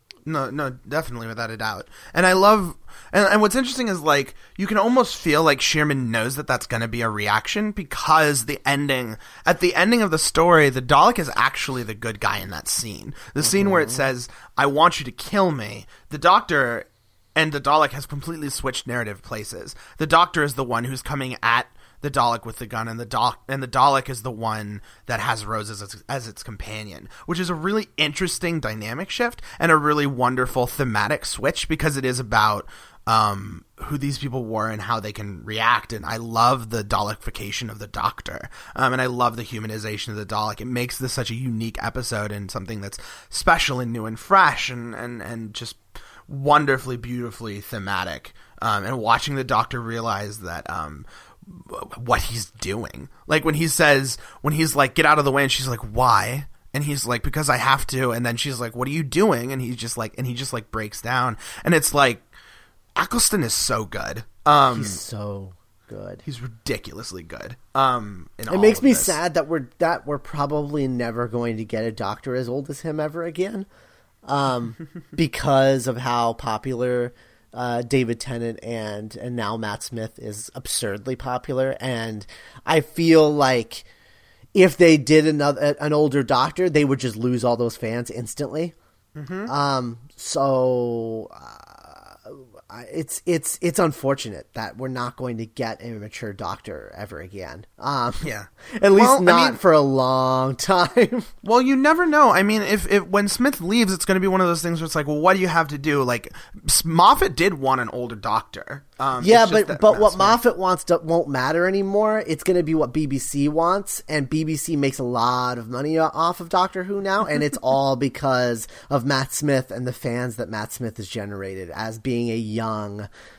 No, no, definitely without a doubt. And I love, and, and what's interesting is like you can almost feel like Shearman knows that that's going to be a reaction because the ending, at the ending of the story, the Dalek is actually the good guy in that scene. The scene where it mm-hmm. says, "I want you to kill me." The Doctor and the Dalek has completely switched narrative places. The Doctor is the one who's coming at the Dalek with the gun, and the Doc and the Dalek is the one that has Rose as its, as its companion, which is a really interesting dynamic shift and a really wonderful thematic switch because it is about um, who these people were and how they can react. And I love the Dalekification of the Doctor, um, and I love the humanization of the Dalek. It makes this such a unique episode and something that's special and new and fresh, and and and just wonderfully, beautifully thematic. Um, and watching the Doctor realize that um, what he's doing. Like when he says, when he's like, get out of the way, and she's like, why? And he's like, because I have to. And then she's like, what are you doing? And he's just like, and he just like breaks down. And it's like, Eccleston is so good. Um, He's so good. He's ridiculously good. Um, in It makes me this. sad that we're that we're probably never going to get a doctor as old as him ever again, um, because of how popular uh, David Tennant and and now Matt Smith is absurdly popular, and I feel like if they did another an older doctor, they would just lose all those fans instantly. Um, so uh, it's it's it's unfortunate that we're not going to get a mature doctor ever again. Um, Yeah. at least Well, I not mean- for a long time. Well, you never know. I mean, if, if when Smith leaves, it's going to be one of those things where it's like, well, what do you have to do? Like Moffat did want an older doctor. Um, Yeah, but but what Moffat wants to, won't matter anymore. It's going to be what BBC wants, and BBC makes a lot of money off of Doctor Who now, and it's all because of Matt Smith and the fans that Matt Smith has generated as being a young,